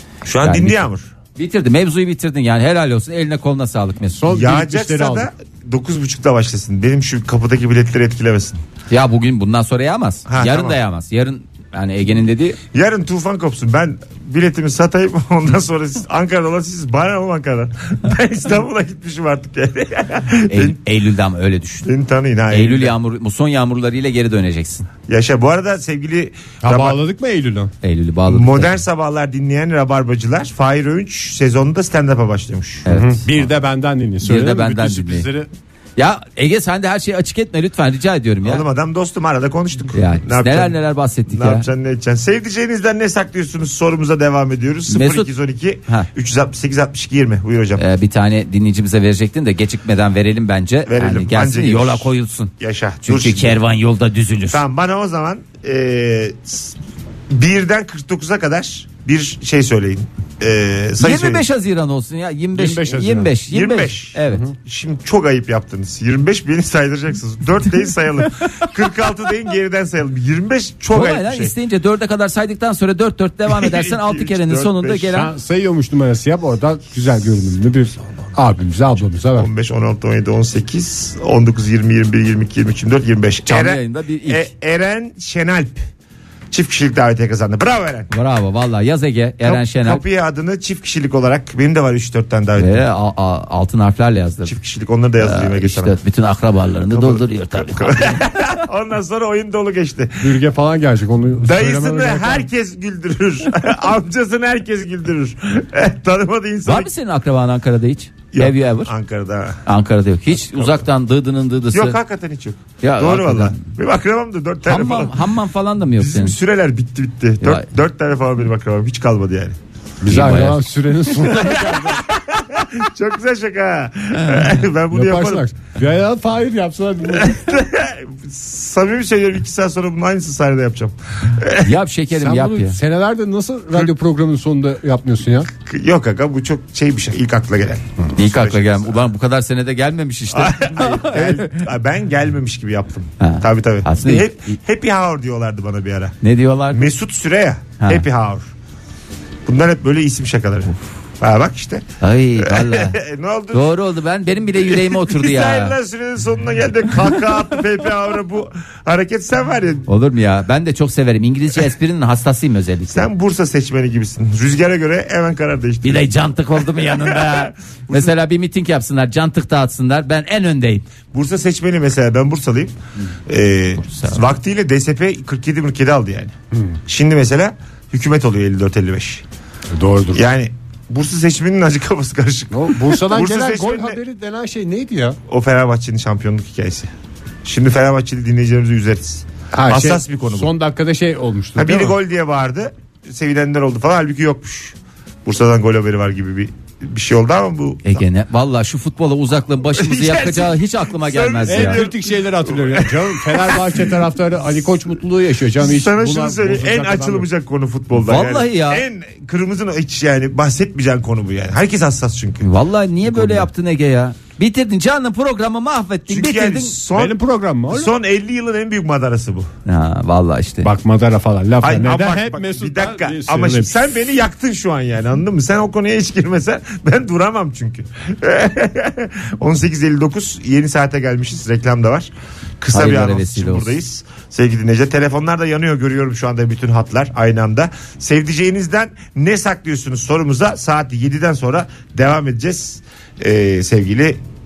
Şu an Yani dindi bir- yağmur. Bitirdi. Mevzuyu bitirdin yani. Helal olsun. Eline koluna sağlık Mesut. Son Yağacaksa birikmişleri aldık. da 9.30'da başlasın. Benim şu kapıdaki biletleri etkilemesin. Ya bugün bundan sonra yağmaz. Ha, Yarın tamam. da yağmaz. Yarın yani Ege'nin dediği Yarın tufan kopsun. Ben biletimi satayım ondan sonra siz Ankara'da olan siz bana olun Ankara'dan. Ben İstanbul'a gitmişim artık yani. Eylül, beni, Eylül'de ama öyle düşün. beni tanıyın ha. Eylül yağmur, muson yağmurlarıyla geri döneceksin. Yaşa. Bu arada sevgili Ha, Rabar- bağladık mı Eylül'ü? Eylül'ü bağladık. Modern sabahlar dinleyen rabarbacılar Fahir Öğünç sezonunda stand-up'a başlamış. Evet. Bir de benden dinleyin. Söyleyelim de benden bütün sürprizleri Ya Ege sen de her şeyi açık etme lütfen rica ediyorum ya. Oğlum adam dostum arada konuştuk. ya biz neler yapacaksın? neler bahsettik Ne ya. yapacaksın ne edeceksin? Sevdiceğinizden ne saklıyorsunuz sorumuza devam ediyoruz. Mesut- 0212 Ha. 368 62 20 buyur hocam. Ee, bir tane dinleyicimize verecektin de gecikmeden verelim bence. Verelim, Yani gelsin bence de yola gelir. koyulsun. Yaşa. dur Çünkü şimdi. kervan yolda düzülür. Tamam bana o zaman e, s- 1'den 49'a kadar bir şey söyleyin. E, sayı 25 söyleyin. Haziran olsun ya. 25 25 Haziran. 25 25. 25. Evet. Şimdi çok ayıp yaptınız. 25 beni saydıracaksınız. 4 deyin sayalım. 46 deyin geriden sayalım. 25 çok Kolay ayıp lan bir şey. isteyince 4'e kadar saydıktan sonra 4 4 devam edersen İki, 6 üç, kerenin dört, sonunda beş. gelen Sen sayıyormuş numarası yap oradan güzel görünümlü bir abimize ablamıza ver. 15, 16, 17, 18, 19, 20, 21, 22, 23, 24, 25. Canlı yayında bir ilk. E, Eren Şenalp çift kişilik davetiye kazandı. Bravo Eren. Bravo valla yaz Ege Eren Kap- Şener. Kapıya adını çift kişilik olarak benim de var 3-4 tane davetiye. Ve a- a- altın harflerle yazdı. Çift kişilik onları da yazdırayım. Ege sana. İşte bütün akrabalarını dolduruyor tabii. Ondan sonra oyun dolu geçti. Bürge falan gelecek onu Dayısını gerek yok. herkes güldürür. Amcasını herkes güldürür. Tanımadığı insan. Var mı senin akraban Ankara'da hiç? Have you ever? Ankara'da. Ankara'da yok. Hiç uzaktan dıdının dıdısı. Yok hakikaten hiç yok. Ya, Doğru hakikaten. valla. Benim akrabam da dört tane Hammam, falan. hammam falan da mı yok Bizim senin? süreler bitti bitti. Dört, dört tane falan benim akrabam. Hiç kalmadı yani. Bize İyi ayrılan bayağı. sürenin sonunda Çok güzel şaka. ben bunu yaparım. yaparsak. Ya ya Fahir yapsalar. Samimi söylüyorum iki saat sonra bunun aynısını sahnede yapacağım. Yap şekerim Sen yap bunu ya. senelerde nasıl radyo programının sonunda yapmıyorsun ya? Yok aga bu çok şey bir şey. İlk akla gelen. İlk akla gelme. Ulan bu kadar senede gelmemiş işte. Gel- ben gelmemiş gibi yaptım. Ha. Tabii tabii. Aslında- Hep, happy hour diyorlardı bana bir ara. ne diyorlar? Mesut Süre ya. Ha. Happy hour. Bunlar hep böyle isim şakaları. Ha bak işte. E, Ay valla. ne oldu? Doğru oldu ben benim bile yüreğime oturdu Biz ya. ayrılan sürenin sonuna geldi. Kahkaha attı Pepe Avra bu hareket sen var ya. Olur mu ya? Ben de çok severim. İngilizce esprinin hastasıyım özellikle. Sen Bursa seçmeni gibisin. Rüzgara göre hemen karar Bir değiştirdin. de cantık oldu mu yanında? Mesela bir miting yapsınlar, cantık dağıtsınlar. Ben en öndeyim. Bursa seçmeni mesela ben Bursalıyım. Ee, Vaktiyle DSP 47 47 aldı yani. Şimdi mesela hükümet oluyor 54-55. Doğrudur. Yani Bursa seçmeninin acı kafası karışık. O Bursa'dan Bursa gelen gol seçmenine- haberi denen şey neydi ya? O Fenerbahçe'nin şampiyonluk hikayesi. Şimdi Fenerbahçeli dinleyicilerimizi üzeriz. Ha, şey, Hassas bir konu bu. Son dakikada şey olmuştu. Ha, değil biri mi? gol diye bağırdı. Sevilenler oldu falan. Halbuki yokmuş. Bursa'dan gol haberi var gibi bir bir şey oldu ama bu Ege ne? Valla E şu futbola uzaklığın başımızı yakacağı hiç aklıma gelmez Sen- ya. Evet. En kritik şeyleri hatırlıyorum. ya. Canım Fenerbahçe taraftarı Ali Koç mutluluğu yaşıyor. Canım hiç Sana buna şunu söyleyeyim en bozulacak adam yok. açılmayacak konu futbolda. Vallahi yani. ya. En kırmızı no- hiç yani bahsetmeyeceğin konu bu yani. Herkes hassas çünkü. Valla niye böyle yaptın Ege ya? Bitirdin canım programı mahvettin. Çünkü bitirdin. yani son, Benim programım mı? oğlum? son 50 yılın en büyük madarası bu. Ha, valla işte. Bak Madara falan laf. Ay, Neden ama bak, hep bak, Mesut bir dakika Özil ama şimdi sinirlenmiş? sen beni yaktın şu an yani anladın mı? Sen o konuya hiç girmesen ben duramam çünkü. 18.59 yeni saate gelmişiz reklam da var. Kısa Hayırlara bir anons vesile için olsun. buradayız. Sevgili dinleyiciler telefonlar da yanıyor görüyorum şu anda bütün hatlar aynı anda. Sevdiceğinizden ne saklıyorsunuz sorumuza saat 7'den sonra devam edeceğiz. Ee, sevgili